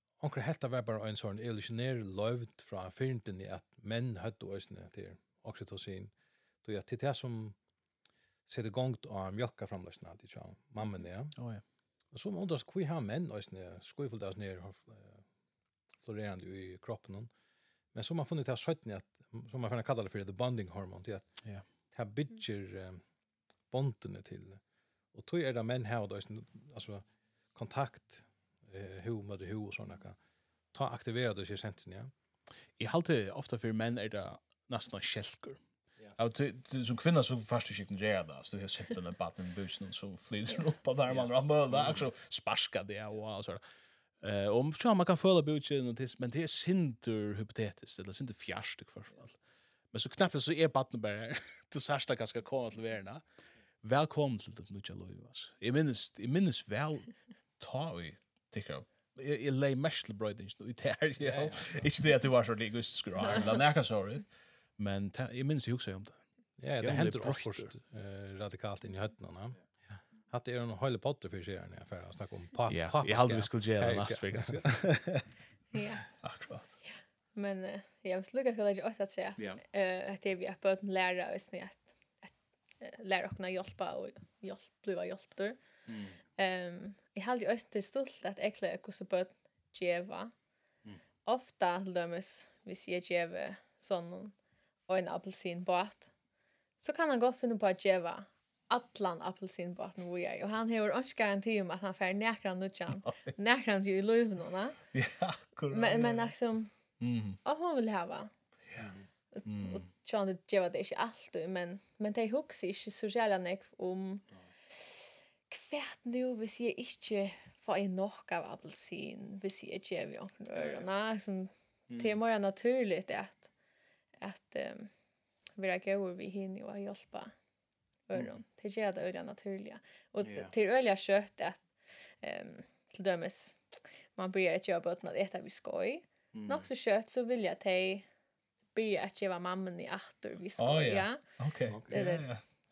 onkel hetta var bara ein sån illusionär lovt fra fyrnten i at menn høttu øysne til oxytocin då ja till det som sætter gongt av mjölka framlösna til tja mammen ja. Oh, ja. och så undras kvi har menn øysne skuifullt av nere florerande i kroppen men så man funnit det här at, som man får kalla det för the bonding hormon till att ja. det här bygger um, bondene till och då är det män här och då alltså kontakt hu mot hu och såna kan ta aktivera det sig senten ja. I halte ofta för män är det nästan skälkor. Ja, som kvinna så fast du skickar det där så har sett den batten busen så flyger den upp på där man ramar där också sparska det och så Eh om så man kan föra busen och det men det är sinter hypotetiskt eller sinter fjärst i alla fall. Men så knappt så är batten bara du särsta ganska kvar till verna. Välkommen till det nya Louis. Jag minns jag minns väl ta vi, tycker jag. Jag lei meshle bröding nu det här ja inte det att du var så lik just skru här näka sorry men jag minns ju också om det. Ja det händer också radikalt in i hötterna. Ja. Hade är en hel potter för sig när jag färdas snacka om pap ja jag hade vi skulle göra last week ja. Akkurat. Men uh, jag skulle lukka lägga åt att säga eh att det vi är på att lära oss ni att lära och kunna hjälpa och hjälp bliva Mm. Ehm jeg har alltid øst til stolt at jeg klarer så bøtt djeva. Mm. Ofta lømmes, hvis jeg djeve sånn og en appelsinbåt, så kan han godt finne på at djeva allan appelsinbåten vi er. Og han har ikke garanti om at han får nekran nudjan, nekran jo i løven. Ja, akkurat. Men, men liksom, mm. og hun vil hava. Ja. Mm. Og tjående djeva det ikke alltid, men, men de hukser ikke så jævla nekv om... Ja kvært nu hvis jeg ikke får en nok av appelsin, hvis jeg ikke er vi åkken ørene. Sånn, det er mer naturligt at, at um, vi er gøyere vi hinner og hjelper ørene. Mm. Det gjør det øyne naturlige. Og yeah. til øyne kjøtt at um, til dømes man blir ikke gjøre bøten at etter vi skoj. Mm. Nok så kjøtt så vil jeg til blir att ge mamman i åter vi skoj. Oh, yeah. ja. Okej. Okay. Okay. Eller, yeah, yeah